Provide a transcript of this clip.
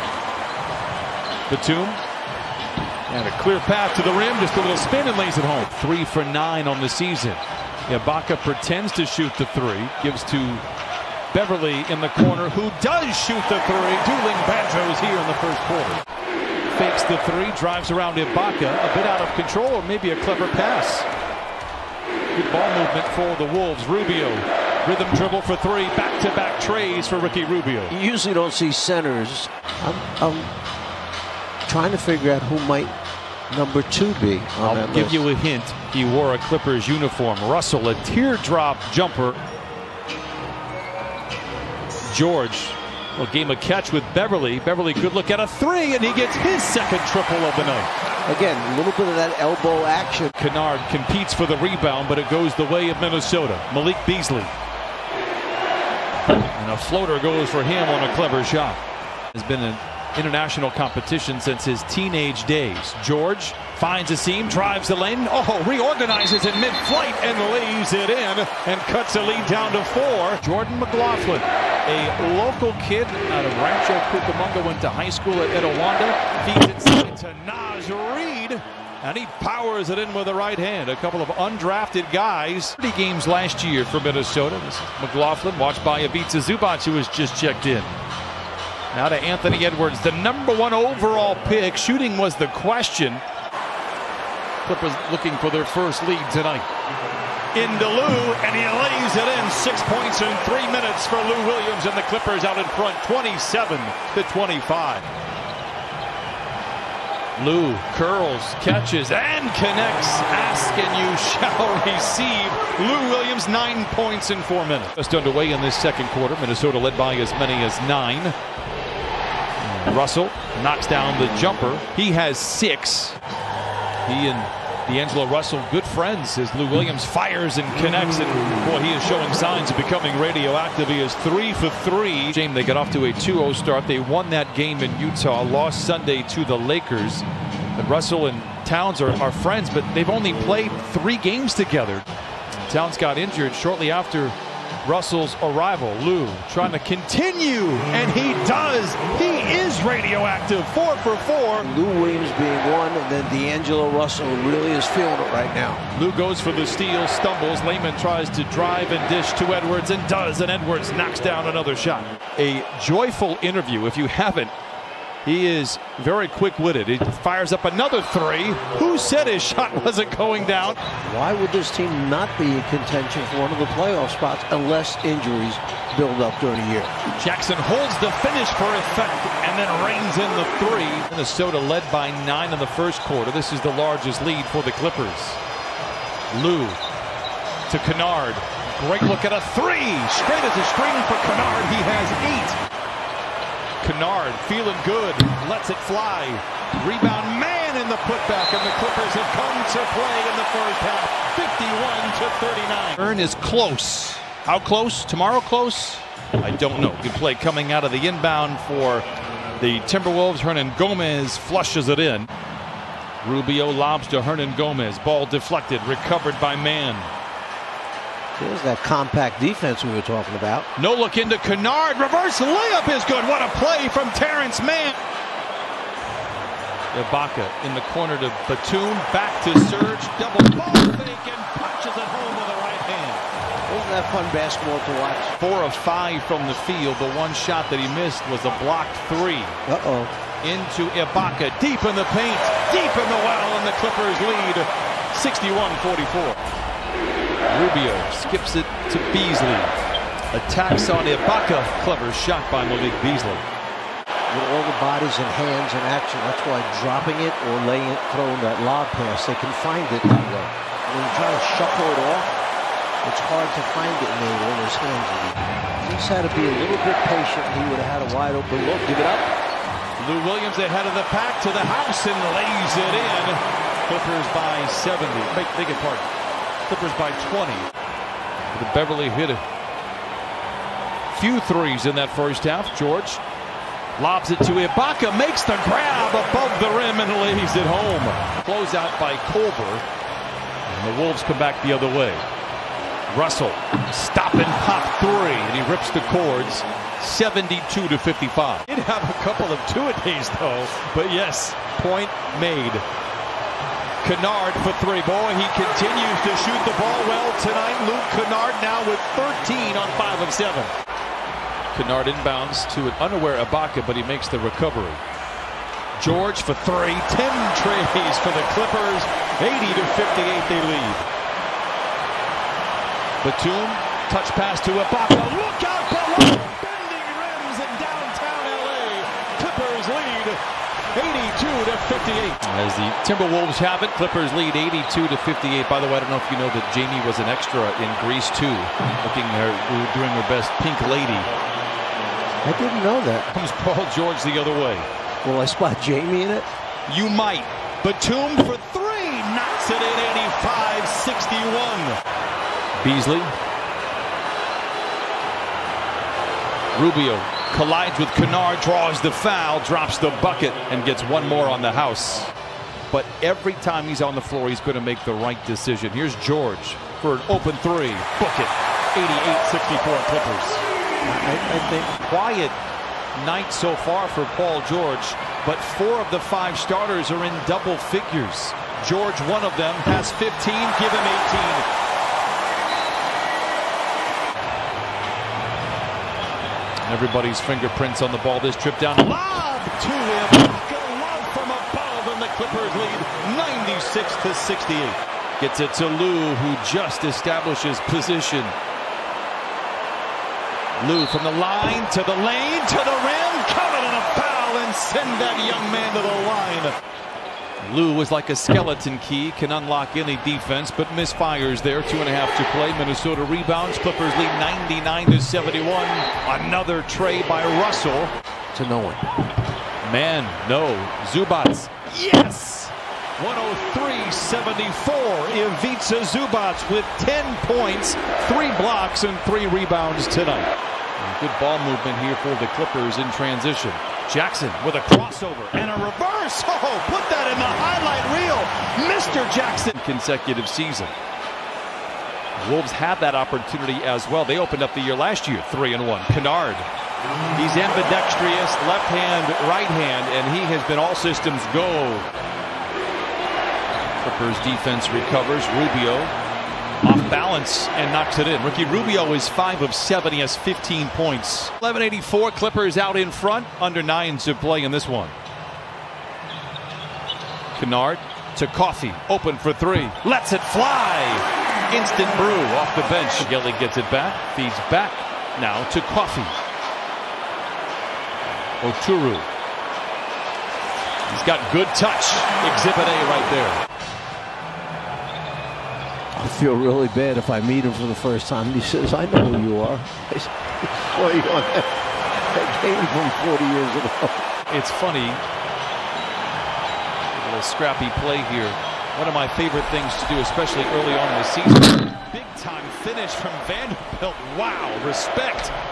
Batum. And a clear path to the rim, just a little spin and lays it home. Three for nine on the season. Ibaka pretends to shoot the three, gives to Beverley in the corner, who does shoot the three. Dueling banjos here in the first quarter. Fakes the three, drives around Ibaka, a bit out of control, or maybe a clever pass. Good ball movement for the Wolves. Rubio, rhythm dribble for three, back-to-back treys for Ricky Rubio. You usually don't see centers. I'm, I'm trying to figure out who might number two be I'll give list. you a hint. He wore a Clippers uniform. Russell, a teardrop jumper. George, a game of catch with Beverley. Beverley, good look at a three, and he gets his second triple of the night. Again, a little bit of that elbow action. Kennard competes for the rebound, but it goes the way of Minnesota. Malik Beasley. And a floater goes for him on a clever shot. Has been an international competition since his teenage days. George finds a seam, drives the lane, oh, reorganizes in mid-flight and lays it in and cuts the lead down to four. Jordan McLaughlin, a local kid out of Rancho Cucamonga, went to high school at Etiwanda, feeds it to Naz Reid. And he powers it in with the right hand. A couple of undrafted guys. 30 games last year for Minnesota. This is McLaughlin, watched by Ivica Zubac, who has just checked in. Now to Anthony Edwards, the number one overall pick. Shooting was the question. Clippers looking for their first lead tonight. Into Lou, and he lays it in. Six points in three minutes for Lou Williams, and the Clippers out in front, 27 to 25. Lou curls, catches, and connects. Ask and you shall receive. Lou Williams, nine points in four minutes. Just underway in this second quarter. Minnesota led by as many as nine. Russell knocks down the jumper. He has six. He and D'Angelo Russell, good friends as Lou Williams fires and connects. And boy, he is showing signs of becoming radioactive. He is three for three. Shame they got off to a 2-0 start. They won that game in Utah, lost Sunday to the Lakers. And Russell and Towns are, are friends, but they've only played three games together. Towns got injured shortly after Russell's arrival. Lou trying to continue, and he does. He is radioactive. Four for four. Lou Williams being one, and then D'Angelo Russell really is feeling it right now. Lou goes for the steal, stumbles. Layman tries to drive and dish to Edwards and does, and Edwards knocks down another shot. A joyful interview. If you haven't, he is very quick-witted. He fires up another three. Who said his shot wasn't going down? Why would this team not be in contention for one of the playoff spots unless injuries build up during the year? Jackson holds the finish for effect and then rains in the three. Minnesota led by nine in the first quarter. This is the largest lead for the Clippers. Lou to Kennard. Great look at a three. Straight as a string for Kennard. He has eight. Kennard feeling good, lets it fly. Rebound man in the putback, and the Clippers have come to play in the first half, 51 to 39. Earn is close. How close? Tomorrow close? I don't know. Good play coming out of the inbound for the Timberwolves. Hernangomez flushes it in. Rubio lobs to Hernangomez. Ball deflected, recovered by Mann. There's that compact defense we were talking about. No look into Kennard. Reverse layup is good. What a play from Terrence Mann. Ibaka in the corner to Batum. Back to Serge. Double ball fake and punches it home with the right hand. Wasn't that fun basketball to watch? Four of five from the field. The one shot that he missed was a blocked three. Uh-oh. Into Ibaka. Deep in the paint. Deep in the well. And the Clippers lead 61-44. Rubio skips it to Beasley. Attacks on Ibaka. Clever shot by Malik Beasley. With all the bodies and hands in action, that's why dropping it or laying it, throwing that lob pass, they can find it that way. When you try to shuffle it off, it's hard to find it in when his hands are He's had to be a little bit patient. He would have had a wide open look. Give it up. Lou Williams ahead of the pack to the house and lays it in. Clippers by 70. Make, make it pardon. Clippers by 20. The Beverley hit a few threes in that first half. George lobs it to Ibaka, makes the grab above the rim and lays it home. Close out by Culver. And the Wolves come back the other way. Russell stop and pop three, and he rips the cords 72 to 55. Did have a couple of two-a-days though, but yes, point made. Kennard for three. Boy, he continues to shoot the ball well tonight. Luke Kennard now with 13 on 5 of 7. Kennard inbounds to an unaware Ibaka, but he makes the recovery. George for three. 10 treys for the Clippers. 80 to 58 they lead. Batum, touch pass to Ibaka. Look out below! Bending rims in downtown LA. Clippers lead 82 to 58. As the Timberwolves have it, Clippers lead 82 to 58. By the way, I don't know if you know that Jamie was an extra in Grease 2, looking her doing her best pink lady. I didn't know that. Comes Paul George the other way. Will I spot Jamie in it? You might. Batum for three. Knocks it in 85 61. Beasley. Rubio collides with Kennard, draws the foul, drops the bucket, and gets one more on the house. But every time he's on the floor, he's going to make the right decision. Here's George for an open three. Book it. 88-64 Clippers. I, I think quiet night so far for Paul George, but four of the five starters are in double figures. George, one of them, has 15. Give him 18. Everybody's fingerprints on the ball this trip down. Lob to Ibaka. Love from above, and the Clippers lead 96 to 68. Gets it to Lou, who just establishes position. Lou from the line to the lane to the rim. Coming in a foul and send that young man to the line. Lou is like a skeleton key, can unlock any defense, but misfires there. Two and a half to play. Minnesota rebounds. Clippers lead 99 to 71. Another trey by Russell. To no one. Man, no. Zubac. Yes! 103-74. Ivica Zubac with 10 points, three blocks, and three rebounds tonight. Good ball movement here for the Clippers in transition. Jackson with a crossover and a reverse. Oh, put that in the highlight reel. Mr. Jackson. Consecutive season. Wolves had that opportunity as well. They opened up the year last year, three and one. Kennard. He's ambidextrous, left hand, right hand, and he has been all systems go. Clippers defense recovers. Rubio off balance and knocks it in. Ricky Rubio is 5 of 7. He has 15 points. 1184 Clippers out in front. Under nine to play in this one. Kennard to Coffey. Open for three. Lets it fly. Instant brew off the bench. Gelly gets it back. Feeds back. Now to Coffey. Oturu. He's got good touch. Exhibit A right there. Feel really bad if I meet him for the first time. He says, I know who you are. I saw you on that, game from 40 years ago. It's funny. A little scrappy play here. One of my favorite things to do, especially early on in the season. Big time finish from Vanderbilt. Wow, respect.